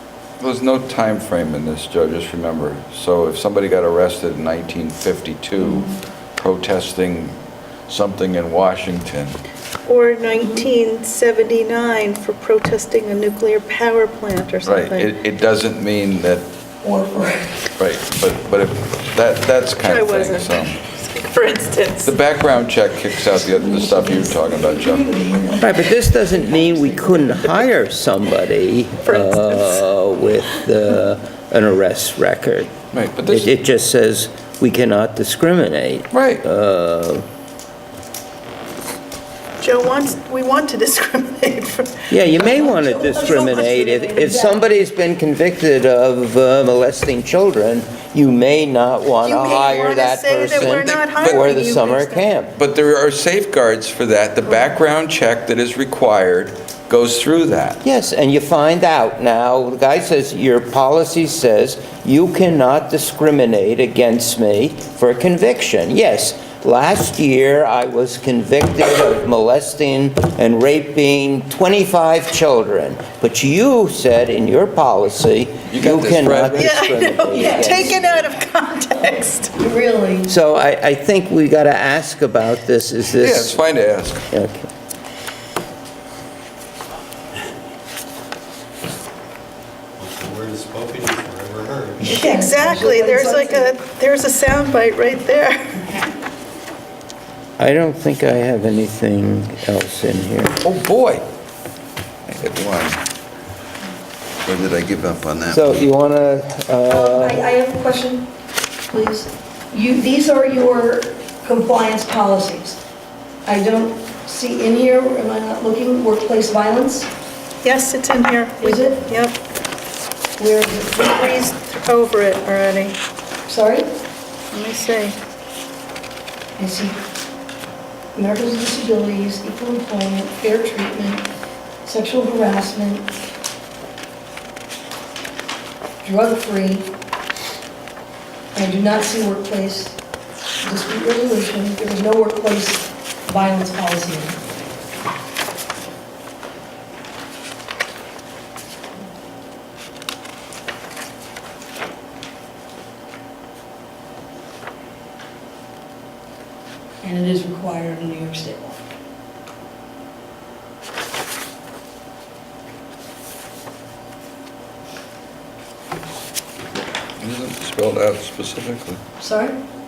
there's no time frame in this, Joe, just remember. So if somebody got arrested in 1952 protesting something in Washington, Or 1979 for protesting a nuclear power plant or right, something. it, it doesn't mean that, Or for right, but, but if, that, that's kind I of thing, wasn't, so. for instance. The background check kicks out the, other- the stuff you were talking about, Joe. Right, but this doesn't mean we couldn't hire somebody For instance. uh, with uh, an arrest record. Right, but It this, it just says we cannot discriminate. right, uh, Joe wants, we want to discriminate for. Yeah, you may want to discriminate. If if somebody's been convicted of uh, molesting children, you may not want You to may hire wanna that say that we're person not for hiring the you summer based on- camp. but there are safeguards for that. The background check that is required goes through that. Yes, and you find out now, the guy says, your policy says you cannot discriminate against me for conviction. Yes, last year I was convicted of molesting and raping 25 children, but you said in your policy, You you got this, cannot Brad. Yeah, I discriminate know, against take it out of context. really So I, I think we got to ask about this, is Yeah, it's this... fine to ask. Okay. The word is spoken is forever heard. Exactly, there's like a, there's a soundbite right there. I don't think I have anything else in here. Oh, boy. I hit one. Or did I give up on that? So you uh, want to, Um, I I have a question, please. You, these are your compliance policies. I don't see in here, am I not looking, workplace violence? Yes, it's in here. We- Is it? Yep, Where is we it? breezed over it already. Sorry? Let me see. I see Americans with Disabilities, Equal Employment, Fair Treatment, Sexual Harassment, Drug-Free. I do not see workplace dispute resolution. There is no workplace violence policy. And it is required in New York State law. It isn't spelled out specifically. Sorry?